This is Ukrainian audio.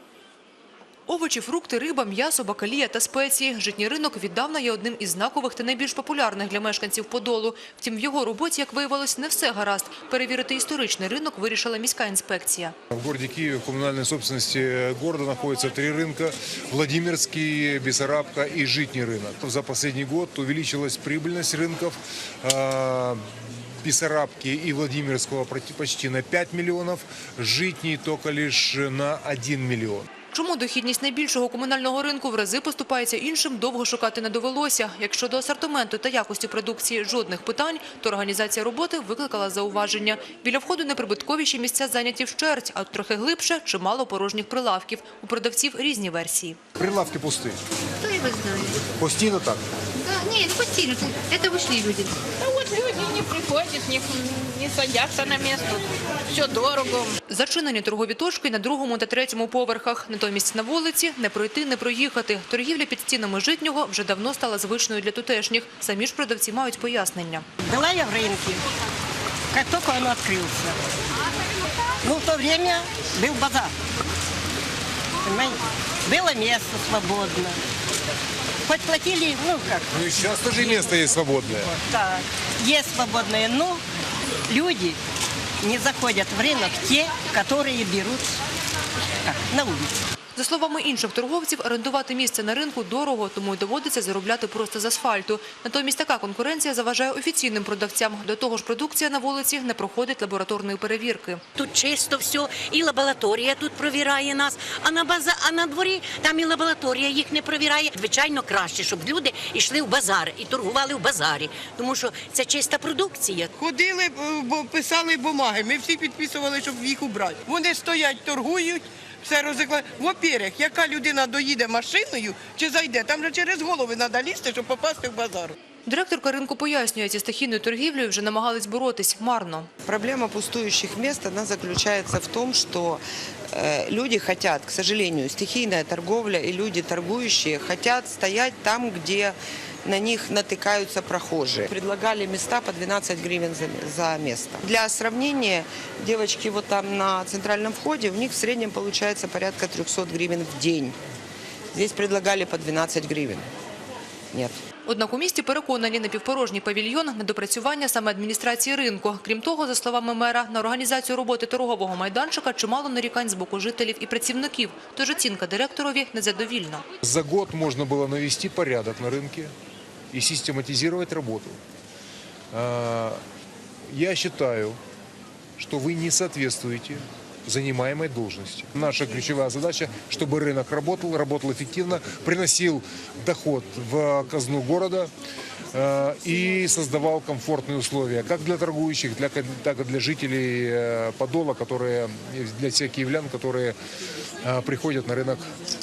Овочі, фрукти, риба, м'ясо, бакалія та спеції. Житній ринок віддавна є одним із знакових та найбільш популярних для мешканців Подолу. Втім, в його роботі, як виявилось, не все гаразд. Перевірити історичний ринок вирішила міська інспекція. В місті Києві в комунальній собственності міста знаходяться три ринки – Владимирський, Бісарабка і житній ринок. За останній рік увеличилась прибильність ринків. Бісарабки і Владимирского почти на 5 мільйонів. Житній только на 1 мільйон. Чому дохідність найбільшого комунального ринку в рази поступається іншим, довго шукати не довелося. Якщо до асортименту та якості продукції жодних питань, то організація роботи викликала зауваження. Біля входу неприбутковіші місця зайняті вщерть, а трохи глибше – чимало порожніх прилавків. У продавців різні версії. Прилавки пусты. Кто его знает? Пустino так. Да, нет, пустили. Это ушли люди. Люди не приходять, не, не садяться на місто. Все дорого. Зачинені торгові точки на другому та третьому поверхах. Натомість на вулиці не пройти, не проїхати. Торгівля під стінами житнього вже давно стала звичною для тутешніх. Самі ж продавці мають пояснення. Була я в ринку, як тільки він відкрився. Ну, в то время був базар. Понимаете? Было свободне. Хоть платили, ну как, Ну и сейчас тоже место есть свободное. так, есть свободное, но люди не заходят в рынок те, которые берут как, на улице. За словами інших торговців, орендувати місце на ринку дорого, тому й доводиться заробляти просто з асфальту. Натомість така конкуренція заважає офіційним продавцям. До того ж, продукція на вулиці не проходить лабораторної перевірки. Тут чисто все, і лабораторія тут провіряє нас, а на база, а на дворі там і лабораторія їх не провіряє. Звичайно, краще, щоб люди йшли в базар і торгували в базарі, тому що це чиста продукція. Ходили, бо писали бумаги. Ми всі підписували, щоб їх убрати. Вони стоять, торгують, все розикла. Во-первых, яка людина доїде машиною чи зайде, там же через голови треба лізти, щоб попасти в базар. Директорка ринку пояснює, зі стихійною торгівлею вже намагались боротись марно. Проблема пустующих мест, она заключается в том, что э, люди хотят, к сожалению, стихийная торговля и люди торгующие хотят стоять там, где на них натыкаются прохожие. Предлагали места по 12 гривен за, за место. Для сравнения, девочки вот там на центральном входе, у них в среднем получается порядка 300 гривен в день. Здесь предлагали по 12 гривен. Нет. Однак у місті переконані напівпорожній павільйон недопрацювання саме адміністрації ринку. Крім того, за словами мера, на організацію роботи торгового майданчика чимало нарікань з боку жителів і працівників. Тож оцінка директорові незадовільна. За год можна було навести порядок на ринку. И систематизировать работу. А, Я считаю, что вы не соответствуете занимаемой должности. Наша ключевая задача, чтобы рынок работал, работал эффективно, приносил доход в казну города э, и создавал комфортные условия как для торгующих, для, так и для жителей э, Подола, которые, для всех киевлян, которые э, приходят на рынок